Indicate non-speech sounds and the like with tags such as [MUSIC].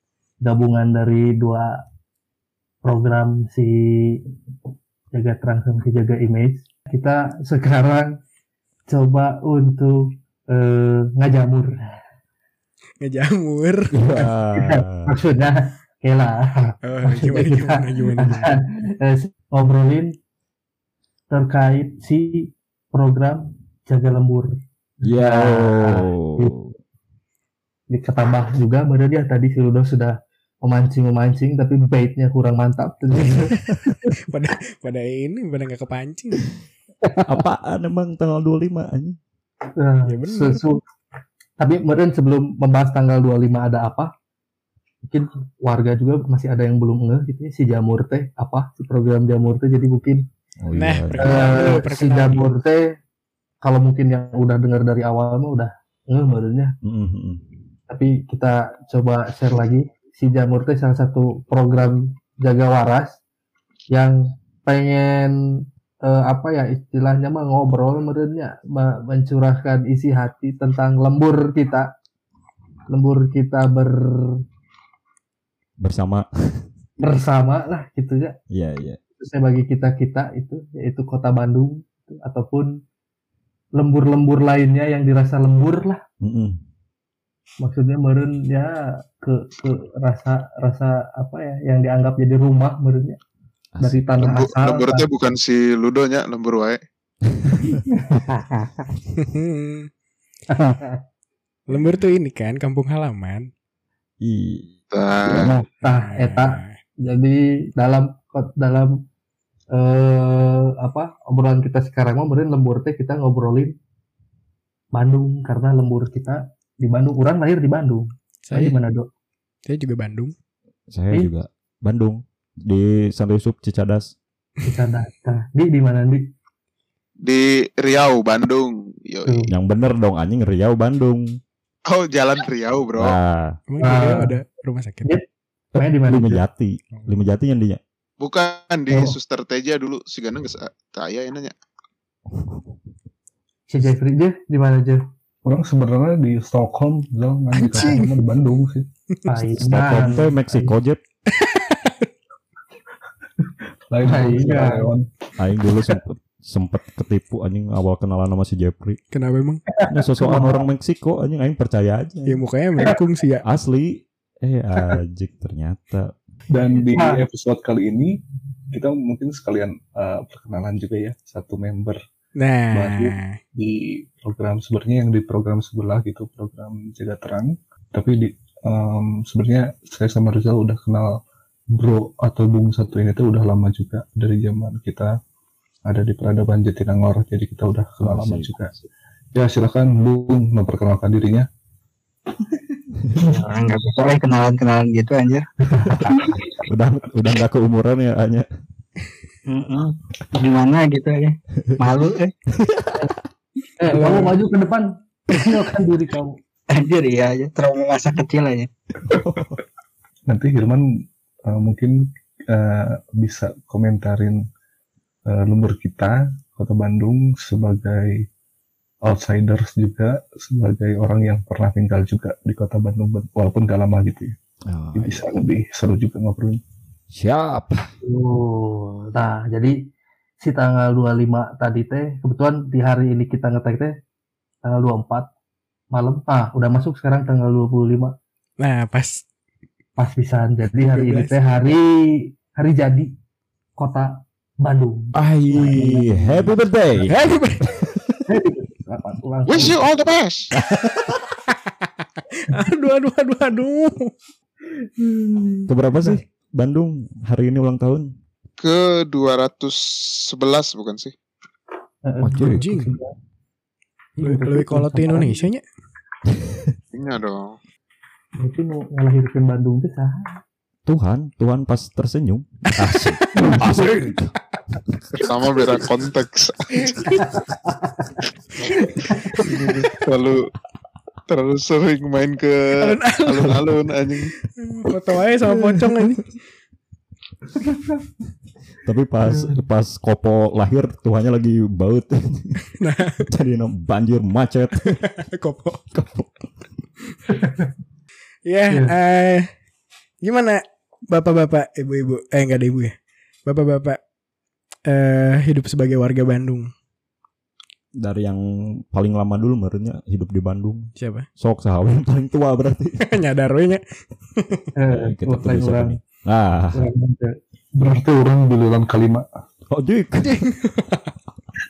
gabungan dari dua program si jaga transformasi jaga image kita sekarang coba untuk eh, ngajamur [LAUGHS] ngejamur Wah. maksudnya kela [LAUGHS] Eh, Maksudnya gimana kita gimana gimana, gimana. akan eh, ngobrolin terkait si program jaga lembur Iya. Yo. Oh. diketambah juga baru dia tadi si Ludo sudah memancing memancing tapi baitnya kurang mantap [LAUGHS] pada pada ini pada nggak kepancing Oh, Apaan emang tanggal 25 aja? Nah, Ya bener. susu. Tapi kemarin sebelum membahas tanggal 25 ada apa? Mungkin warga juga masih ada yang belum ngeh gitu ya, si jamur teh apa si program jamur teh jadi mungkin Oh, iya. Nah, perkenalkan eh, dulu, si perkenalkan [LAUGHS] dulu. jamur teh kalau mungkin yang udah dengar dari awal mah udah ngeh barunya. Mm, mm, mm. Tapi kita coba share lagi si jamur teh salah satu program jaga waras yang pengen eh, apa ya istilahnya mah ngobrol merenya mencurahkan isi hati tentang lembur kita lembur kita ber- Bersama. bersama lah gitu ya Iya, iya. khususnya bagi kita kita itu yaitu kota Bandung itu, ataupun lembur-lembur lainnya yang dirasa lembur lah Mm, mm. maksudnya meren ya ke ke rasa rasa apa ya yang dianggap jadi rumah merennya dari tanah Lembu- asal Lembur teh bukan si Ludonya, lembur wae. Hmm. lembur tuh ini kan kampung halaman I- Tah, [LAUGHS] Nah, tah eta jadi dalam dalam eh apa obrolan kita sekarang mah meureun lembur teh kita ngobrolin Bandung karena lembur kita di Bandung orang lahir di Bandung saya di saya Manado saya juga Bandung Saya Di? juga Bandung di Santo Yusuf Cicadas. di sana Nah, di di mana di Di Riau, Bandung. Yoi. Yang bener dong anjing Riau Bandung. Oh, jalan Riau, Bro. Nah, emang Ah. juga ada rumah sakit Iya. Pokoknya di mana Lima Jati. Lima Jati yang dinya. Bukan di Oh. Suster Teja dulu, sigana geus taya ya nanya. si Jeffrey dia di mana aja Orang sebenarnya di Stockholm, Zal, nggak di Anjing. Stockholm, di Bandung sih. Stockholm nah. teh Meksiko Jep. Lain Nah, di iya. Leon. Aing dulu sempet sempet ketipu anjing awal kenalan sama si Jeffrey. kenapa emang Nah, sosokan orang Meksiko anjing aing percaya aja. ya mukanya [LAUGHS] melengkung sih ya Asli. Eh ajik ternyata. Dan di Nah. episode kali ini kita mungkin sekalian eh, perkenalan juga ya satu member nah Bandung. di program sebenarnya yang di program sebelah gitu program jaga terang tapi di em, sebenarnya saya sama Rizal udah kenal bro atau bung satu ini tuh udah lama juga dari zaman kita ada di peradaban Jatinangor jadi kita udah kenal lama Asik. juga ya silakan bung memperkenalkan dirinya nggak bisa eh kenalan-kenalan gitu anjir Udah udah nggak keumuran ya hanya. Mm-mm. gimana gitu aja malu eh eh kamu maju ke depan [LAUGHS] perkenalkan diri kamu anjir iya aja trauma masa kecil aja nanti Hirman eh, mungkin eh, bisa komentarin eh, lumbur kita kota Bandung sebagai outsiders juga sebagai orang yang pernah tinggal juga di kota Bandung walaupun gak lama gitu ya Oh, Jadi bisa lebih seru juga ngobrolnya Siap. Oh, nah jadi si tanggal 25 tadi teh kebetulan di hari ini kita ngetek teh tanggal 24 malam. Ah, udah masuk sekarang tanggal 25 nah pas pas pisan. Jadi hari ini 12. teh hari hari jadi Kota Bandung. iya. Ai, happy birthday. Happy birthday. [LAUGHS] Apa, ulang Wish you all the best. aduh aduh aduh aduh Keberapa sih Bandung hari ini ulang tahun? Ke 211 bukan sih? Eh, eh, Wajib. anjing lebih lebih kolot di Indonesia nya Iya dong. Itu mau ngelahirkan Bandung teh saha? Tuhan, Tuhan pas tersenyum. [LAUGHS] Asik. Asik. Pertama beda konteks. Terlalu terlalu sering main ke alun-alun anjing. foto aja sama pocong ini Tapi pas pas Kopo lahir Tuhannya lagi baut. Nah. [LAUGHS] Jadi no- banjir macet. kopo Kopo. ya eh, gimana bapak-bapak, ibu-ibu, eh enggak ada ibu ya. Bapak-bapak eh hidup sebagai warga Bandung. dari yang paling lama dulu menurutnya hidup di Bandung Siapa? [LAUGHS] sok sahabat yang paling tua berarti Nyadar we nya. Nah, Eh, kita lain tulis apa orang. nih nah Orang ada. Berarti orang di dalam kalima. oh jik